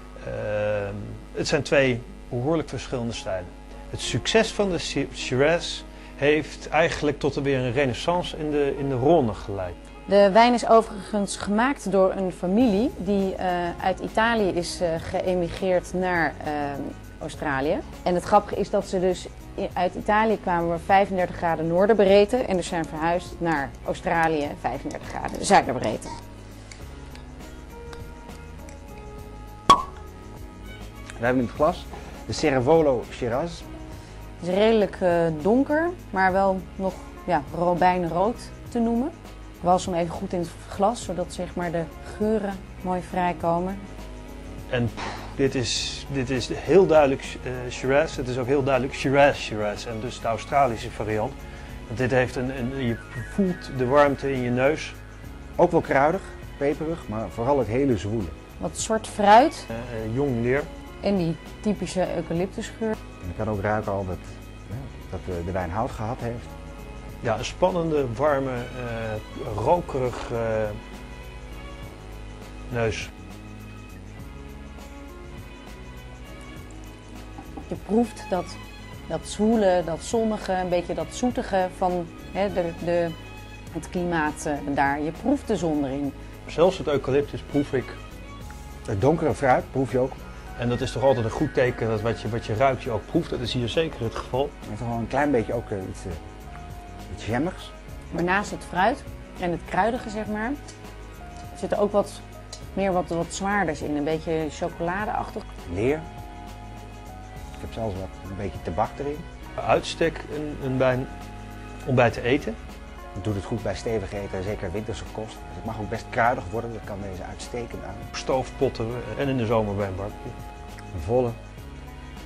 Ehm, het zijn twee behoorlijk verschillende stijlen. Het succes van de Shiraz heeft eigenlijk tot er weer een renaissance in de, in de Rhône geleid. De wijn is overigens gemaakt door een familie die uh, uit Italië is uh, geëmigreerd naar uh, Australië. En het grappige is dat ze dus uit Italië kwamen we 35 graden noorderbreedte en dus zijn verhuisd naar Australië 35 graden zuiderbreedte. We hebben in het glas de Cerevolo Shiraz. Het is redelijk donker, maar wel nog ja, robijnrood te noemen. Was hem even goed in het glas, zodat zeg maar, de geuren mooi vrijkomen. En dit, is, dit is heel duidelijk uh, Shiraz. Het is ook heel duidelijk Shiraz Shiraz. En dus de Australische variant. Want dit heeft een, een, je voelt de warmte in je neus. Ook wel kruidig, peperig, maar vooral het hele zwoele. Wat zwart fruit. Uh, uh, jong leer. En die typische eucalyptusgeur. En je kan ook ruiken al dat, dat de wijn hout gehad heeft. Ja, een spannende, warme, uh, rokerig uh, neus. Je proeft dat, dat zwoele, dat zonnige, een beetje dat zoetige van hè, de, de, het klimaat uh, daar. Je proeft de zon erin. Zelfs het eucalyptus proef ik. Het donkere fruit proef je ook. En dat is toch altijd een goed teken dat wat je, wat je ruikt je ook proeft. Dat is hier zeker het geval. Het is gewoon een klein beetje ook iets iets jammigs. Maar naast het fruit en het kruidige, zeg maar, zit er ook wat meer wat, wat zwaarders in. Een beetje chocoladeachtig. Leer. Ik heb zelfs wat, een beetje tabak erin. Uitstek een, een wijn om bij te eten. Het doet het goed bij stevig eten, zeker winterse kost. Dus het mag ook best kruidig worden, dat kan deze uitstekend aan. Stoofpotten en in de zomer bij een barbecue. Een volle,